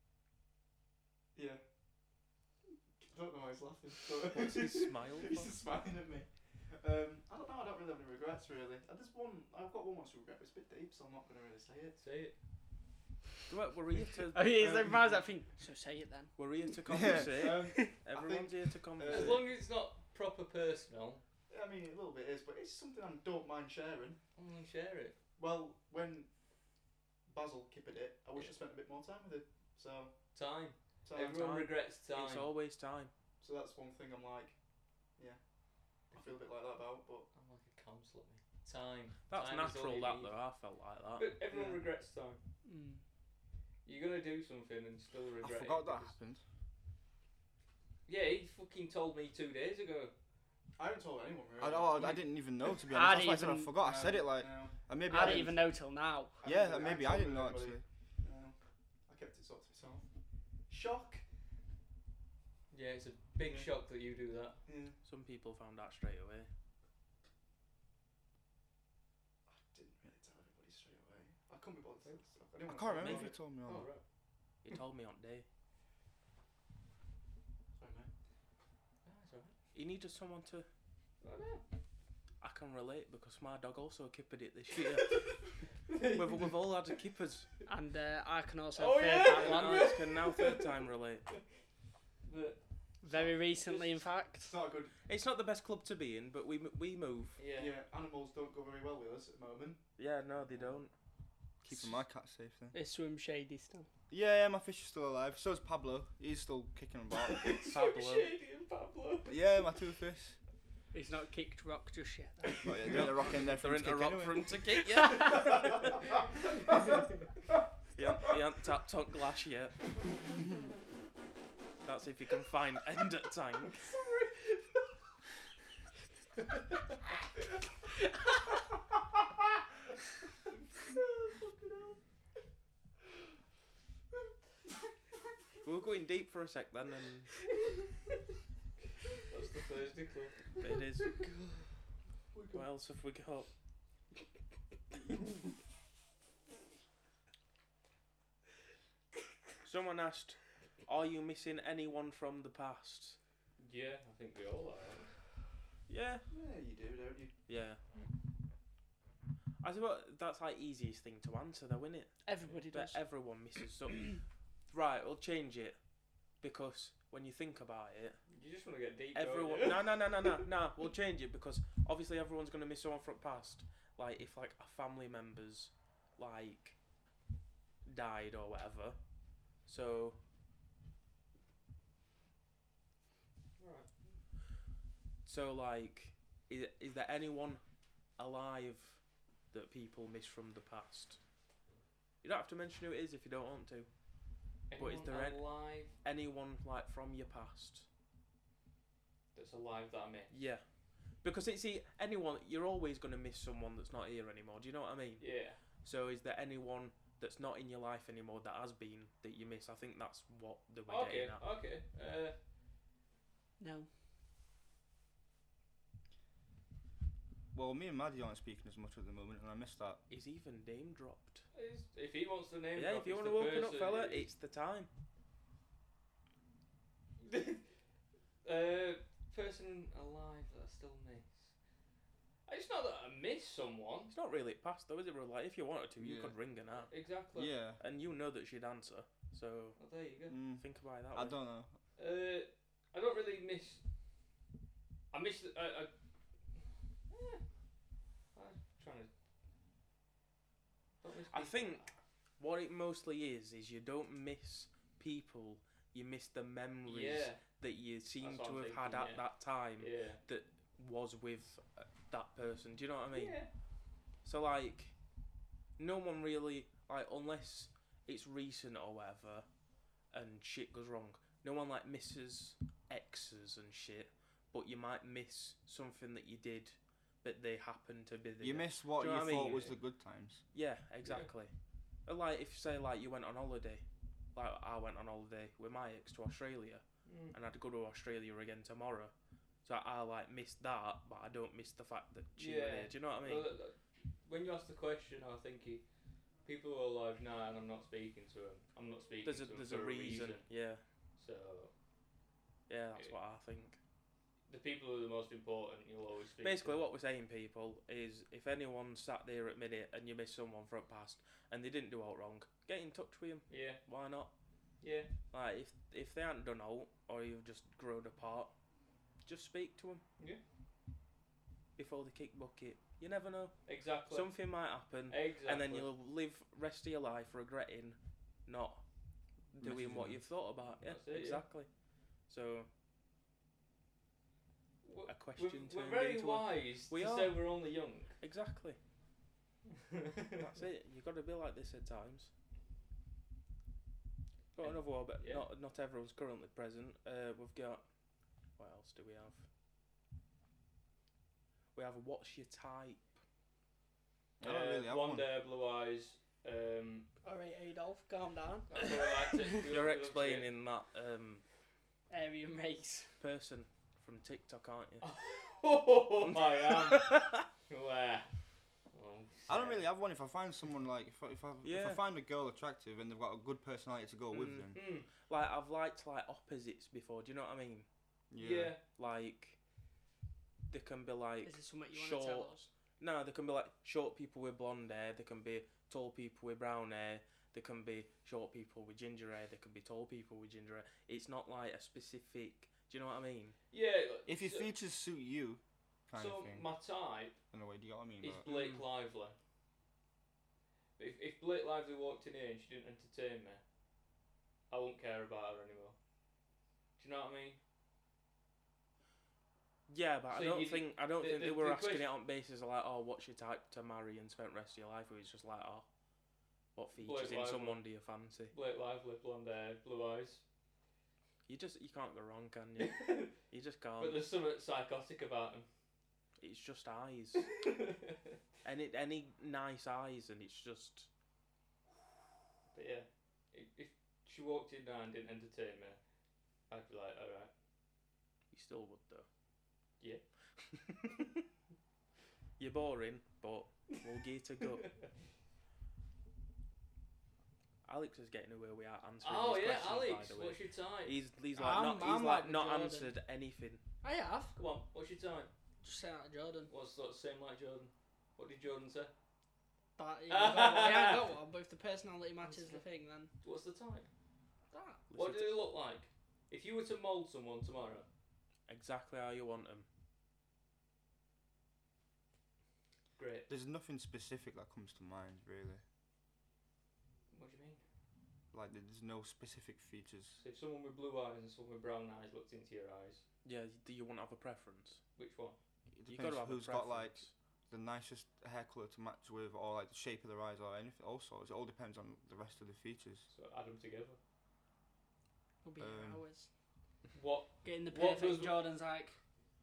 Yeah. I don't know why he's laughing. But What's his smile he's for? just smiling at me. Um, I don't know. I don't really have any regrets, really. Uh, There's one. I've got one last regret. but It's a bit deep, so I'm not going to really say it. Say it. Right, We're here to I Oh, mean, it's um, like Mars, that thing. So say it then. we're here to conversate. Um, Everyone's here to Uh, As conversate. long as it's not proper personal, I mean, a little bit is, but it's something I don't mind sharing. I'm gonna share it. Well, when Basil kippered it, I wish I spent a bit more time with it. So, Time. so, Everyone time. regrets time. It's always time. so that's one thing I'm like, yeah, I feel a bit like that about, but I'm like a counsellor. me. Time. That's Time is natural, all you that need. though. I felt like that. But everyone Yeah. regrets time. Mm. You're gonna do something and still regret I it forgot that because- happened. Yeah, he fucking told me two days ago. I haven't told anyone really. I, oh, I, I didn't even know to be I honest. That's didn't why I said I even- forgot. I said it like No, and maybe I, I didn't didn't even know till now. I Yeah, haven't- maybe I haven't didn't know told actually. anybody. No, I kept it sort of to myself. Shock. Yeah, it's a big Yeah. shock that you do that. Yeah. Some people found out straight away. I didn't really tell everybody straight away. I couldn't be bothered. To tell myself. I, didn't I want can't to remember if tell you everybody. told me or Oh, not. right. He told me on day. Sorry, mate. That's alright. He needed someone to. I know. I can relate because my dog also kippered it this year. we've, we've all had kippers. And uh, I can also Oh, third yeah. that And one. Alex can now third time relate. But, Very recently, in fact. It's not a good. It's not the best club to be in, but we m- we move. yeah. Yeah. animals don't go very well with us at the moment. Yeah, no, they don't. Keeping my cat safe then. They swim shady still. Yeah, yeah, my fish is still alive. So is Pablo. He's still kicking about. Pablo. Shady and Pablo. yeah, my two fish. He's not kicked rock just yet. Like, they're in a rock in there for They're in him to a kick rock anyway. for him to kick you. he ain't, he ain't tapped on glass yet. That's if you can find Ender Tank. We We're going deep for a sec then, and That's the Thursday club. it is. What else have we got? Someone asked, "Are you missing anyone from the past?" Yeah, I think we all are. Yeah, Yeah, you do, don't you? yeah. I suppose that's like easiest thing to answer, though, isn't it? Everybody That does. everyone misses something. right, we'll change it because when you think about it, You just want to get deep. don't everyone you? no no no no no no we'll change it because obviously everyone's going to miss someone from the past like if like a family member's like died or whatever so Right. so like is, is there anyone alive that people miss from the past you don't have to mention who it is if you don't want to But is Anyone there an- alive anyone like from your past that's alive that I met? yeah because it's see anyone you're always going to miss someone that's not here anymore do you know what i mean Yeah. So is there anyone that's not in your life anymore that has been that you miss? I think that's what they were okay. getting at. Okay. Uh, No. Well, me and Maddie aren't speaking as much at the moment, and I miss that. He's even name dropped. is- if he wants the name. yeah, drop, if you it's want to the open up, person fella, who's- it's the time. uh, person alive that I still miss. It's not that I miss someone. It's not really past though, is it? Real? Like, if you wanted to, you Yeah. could ring her now, Exactly. Yeah. and you know that she'd answer. So Well, there you go. Mm, think about it that. I way. don't know. Uh, I don't really miss. I miss. The, I, I, eh, I'm trying to. Don't miss I people. think- What it mostly is is you don't miss people. You miss the memories Yeah. that you seem That's what to have I'm had thinking, at yeah. that time Yeah. was with uh, that person. Do you know what I mean? yeah. So like, no one really like unless it's recent or whatever, and shit goes wrong. No one like misses exes and shit, but you might miss something that you did, but they happen to be there. You miss what Do you, you know what I thought mean? was the good times. Yeah, exactly. But, Like if say like you went on holiday, like I went on holiday with my ex to Australia, Mm. and I'd go to Australia again tomorrow. So I like missed that, but I don't miss the fact that she was Yeah. there. Do you know what I mean? Well, that- that- when you ask the question, I was thinking, people who are alive now and I'm not speaking to them. I'm not speaking There's a to them there's for a reason. Yeah, So yeah, that's Yeah. what I think. the people who are the most important, you'll always speak. Basically, to. what we're saying, people, is if anyone sat there at minute and you miss someone from past and they didn't do out wrong, get in touch with them. Yeah, Why not? yeah, Like if if they haven't done out or you've just grown apart, just speak to them. Yeah. Before they kick bucket, you never know. exactly. Something might happen, exactly. and then you'll live rest of your life regretting not doing Missing what them. you've thought about. Yeah, That's it, yeah. exactly. So We're- a question We're, turned we're very into a- wise We to are. say we're only young. exactly. That's it. You've got to be like this at times. Got Yeah. another one, but Yeah. not not everyone's currently present. Uh, we've got. What else do we have? We have what's your type? I don't Uh, really have one. blonde hair, blue eyes. Um, All right, Adolf, calm down. that's all I like to- You're we- we- explaining that um, Aryan race. person from TikTok, aren't you? Oh my god. Where? I don't really have one. If I find someone like if I, if I, if Yeah. I find a girl attractive and they've got a good personality to go with, Mm. then Mm, like I've liked like opposites before. Do you know what I mean? yeah. Like they can be like Is there something you want to tell short. us? No, they can be like short people with blonde hair. They can be tall people with brown hair. They can be short people with ginger hair. They can be tall people with ginger hair. It's not like a specific. Do you know what I mean? yeah. if your so, features suit you, kind so of thing. my type in a way, do you know what I mean? is Like, Blake Mm. Lively. If, if Blake Lively walked in here and she didn't entertain me, I wouldn't care about her anymore. Do you know what I mean? Yeah, but I So don't you- think I don't the- think the- they were the asking it question- on basis of like, oh, what's your type to marry and spend the rest of your life? It was just like, oh, what features in Lively. someone do you fancy? Blake Lively, blonde hair, blue eyes. You just you can't go wrong, can you? you just but can't. there's something psychotic about It's just eyes. him. Any any nice eyes, and it's just But yeah, if, if she walked in now and didn't entertain me, I'd be like, all right. you still would though. Yeah. You're boring, but we'll get to go. Alex is getting away without answering. oh these yeah, questions, by Alex, the way. what's your time? He's he's like I'm- not he's like, I'm like the not Jordan. answered anything. I have. Come on, what's your time? Just say that to Jordan. What's that same like Jordan? What did Jordan say? That, yeah, I got one. yeah, I got one, but if the personality matches the thing, then What's the time? that. What do Listen they look like? If you were to mould someone tomorrow, to- exactly how you want them. great. There's nothing specific that comes to mind, really. What do you mean? Like, there's no specific features. So if someone with blue eyes and someone with brown eyes looked into your eyes, Yeah, y- do you want to have a preference? which one? It You depends gotta have who's a got like preference. the nicest hair color to match with, or like the shape of their eyes, or anything. Also, it all depends on the rest of the features. So add them together. We'll be Um, here hours. What? Getting the what perfect does- Jordan's like.